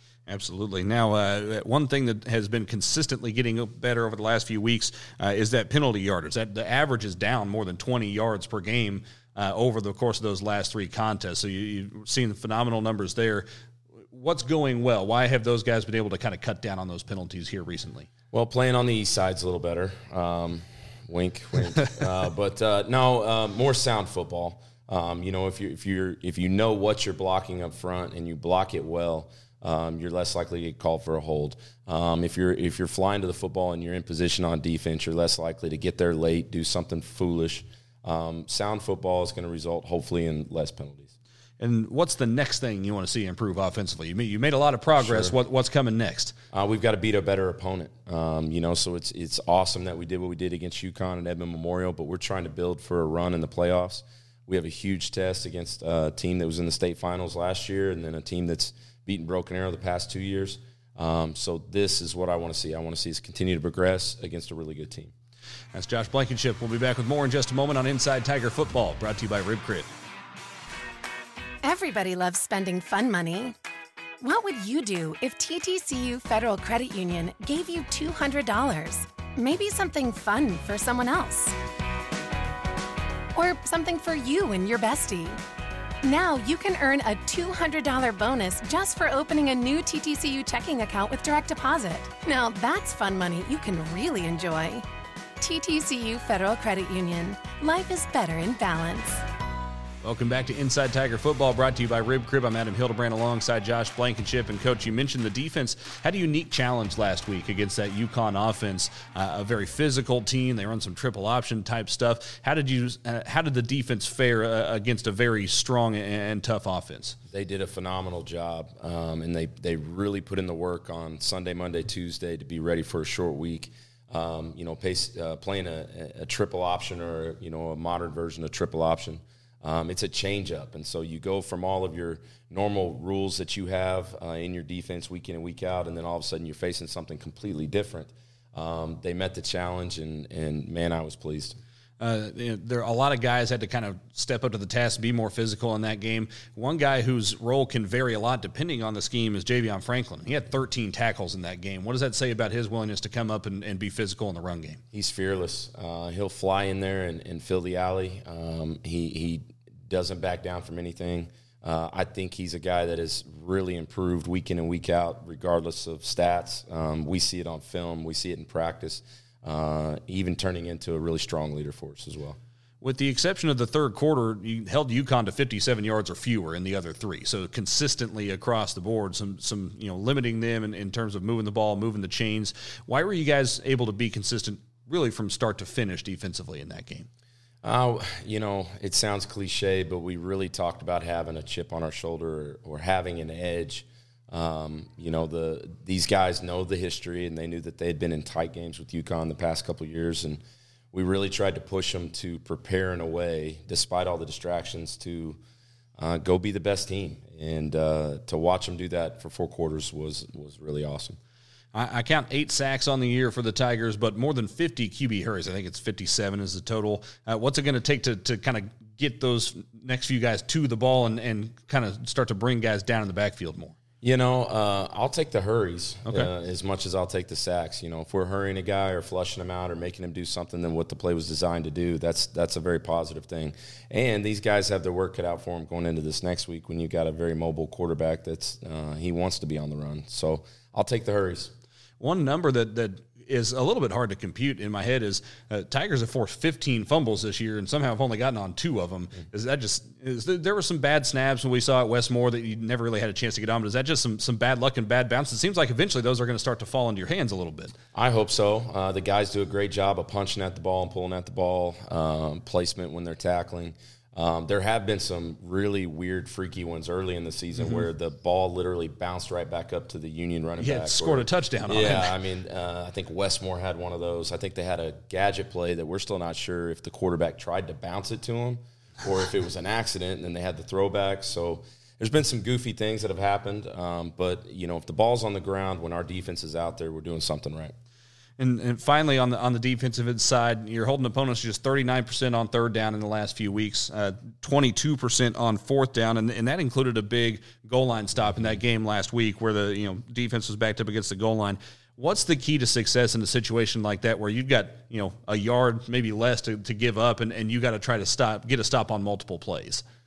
Absolutely. Now, uh, one thing that has been consistently getting better over the last few weeks uh, is that penalty yardage. That the average is down more than 20 yards per game uh, over the course of those last three contests. So you, have seen phenomenal numbers there. What's going well? Why have those guys been able to kind of cut down on those penalties here recently? Well, playing on the east side's a little better. Um, wink, wink. Uh, but uh, no, uh, more sound football. Um, you know, if you if you if you know what you're blocking up front and you block it well, um, you're less likely to get called for a hold. Um, if you're if you're flying to the football and you're in position on defense, you're less likely to get there late, do something foolish. Um, sound football is going to result hopefully in less penalties. And what's the next thing you want to see improve offensively? You made, you made a lot of progress. Sure. What, what's coming next? Uh, we've got to beat a better opponent. Um, you know, so it's it's awesome that we did what we did against Union and Edmond Memorial, but we're trying to build for a run in the playoffs. We have a huge test against a team that was in the state finals last year, and then a team that's beaten Broken Arrow the past two years. Um, so this is what I want to see. I want to see us continue to progress against a really good team. That's Josh Blankenship. We'll be back with more in just a moment on Inside Tiger Football, brought to you by Rib Crib. Everybody loves spending fun money. What would you do if TTCU Federal Credit Union gave you $200? Maybe something fun for someone else. Or something for you and your bestie. Now you can earn a $200 bonus just for opening a new TTCU checking account with direct deposit. Now that's fun money you can really enjoy. TTCU Federal Credit Union. Life is better in balance. Welcome back to Inside Tiger Football, brought to you by Rib Crib. I'm Adam Hildebrand alongside Josh Blankenship. And, Coach, you mentioned the defense had a unique challenge last week against that Union offense. Uh, a very physical team. They run some triple option type stuff. How did you? Uh, how did the defense fare uh, against a very strong and, and, tough offense? They did a phenomenal job, um, and they they really put in the work on Sunday, Monday, Tuesday to be ready for a short week. Um, you know, pace, uh, playing a, a triple option or you know a modern version of triple option um, it's a change up. And so you go from all of your normal rules that you have uh, in your defense week in and week out, and then all of a sudden you're facing something completely different. Um, they met the challenge, and, and man, I was pleased. Uh, there a lot of guys had to kind of step up to the task, be more physical in that game. One guy whose role can vary a lot depending on the scheme is Javion Franklin. He had 13 tackles in that game. What does that say about his willingness to come up and, and be physical in the run game? He's fearless. Uh, he'll fly in there and, and fill the alley. Um, he he doesn't back down from anything. Uh, I think he's a guy that has really improved week in and week out, regardless of stats. Um, we see it on film, we see it in practice, uh, even turning into a really strong leader for us as well. With the exception of the third quarter, you held Union to 57 yards or fewer in the other three. So consistently across the board, some some you know limiting them in, in terms of moving the ball, moving the chains. Why were you guys able to be consistent, really from start to finish defensively in that game? Uh, you know, it sounds cliche, but we really talked about having a chip on our shoulder or, or having an edge. Um, you know, the these guys know the history, and they knew that they had been in tight games with Union the past couple years, and we really tried to push them to prepare in a way, despite all the distractions, to uh, go be the best team. And uh, to watch them do that for four quarters was was really awesome. I, I, count eight sacks on the year for the Tigers, but more than 50 QB hurries. I think it's 57 is the total. Uh, what's it going to take to, to kind of get those next few guys to the ball and, and kind of start to bring guys down in the backfield more? You know, uh, I'll take the hurries okay. uh, as much as I'll take the sacks. You know, if we're hurrying a guy or flushing him out or making him do something than what the play was designed to do, that's that's a very positive thing. And these guys have their work cut out for them going into this next week when you've got a very mobile quarterback that's uh, he wants to be on the run. So I'll take the hurries. One number that that is a little bit hard to compute in my head is uh, Tigers have forced 15 fumbles this year and somehow have only gotten on two of them. Mm-hmm. Is that just is there, there were some bad snaps when we saw at Westmoore that you never really had a chance to get on? But is that just some some bad luck and bad bounce? It seems like eventually those are going to start to fall into your hands a little bit. I hope so. Uh, the guys do a great job of punching at the ball and pulling at the ball, um, placement when they're tackling. Um, there have been some really weird, freaky ones early in the season mm-hmm. where the ball literally bounced right back up to the Union running yeah, back. scored or, a touchdown. Yeah, I mean, uh, I think Westmoore had one of those. I think they had a gadget play that we're still not sure if the quarterback tried to bounce it to him or if it was an accident, and then they had the throwback. So there's been some goofy things that have happened, um, but you know, if the ball's on the ground when our defense is out there, we're doing something right. And, and finally, on the on the defensive side, you're holding opponents just 39% on third down in the last few weeks, uh, 22% on fourth down, and, and that included a big goal line stop in that game last week where the you know defense was backed up against the goal line. What's the key to success in a situation like that where you've got you know a yard maybe less to, to give up, and, and you got to try to stop get a stop on multiple plays?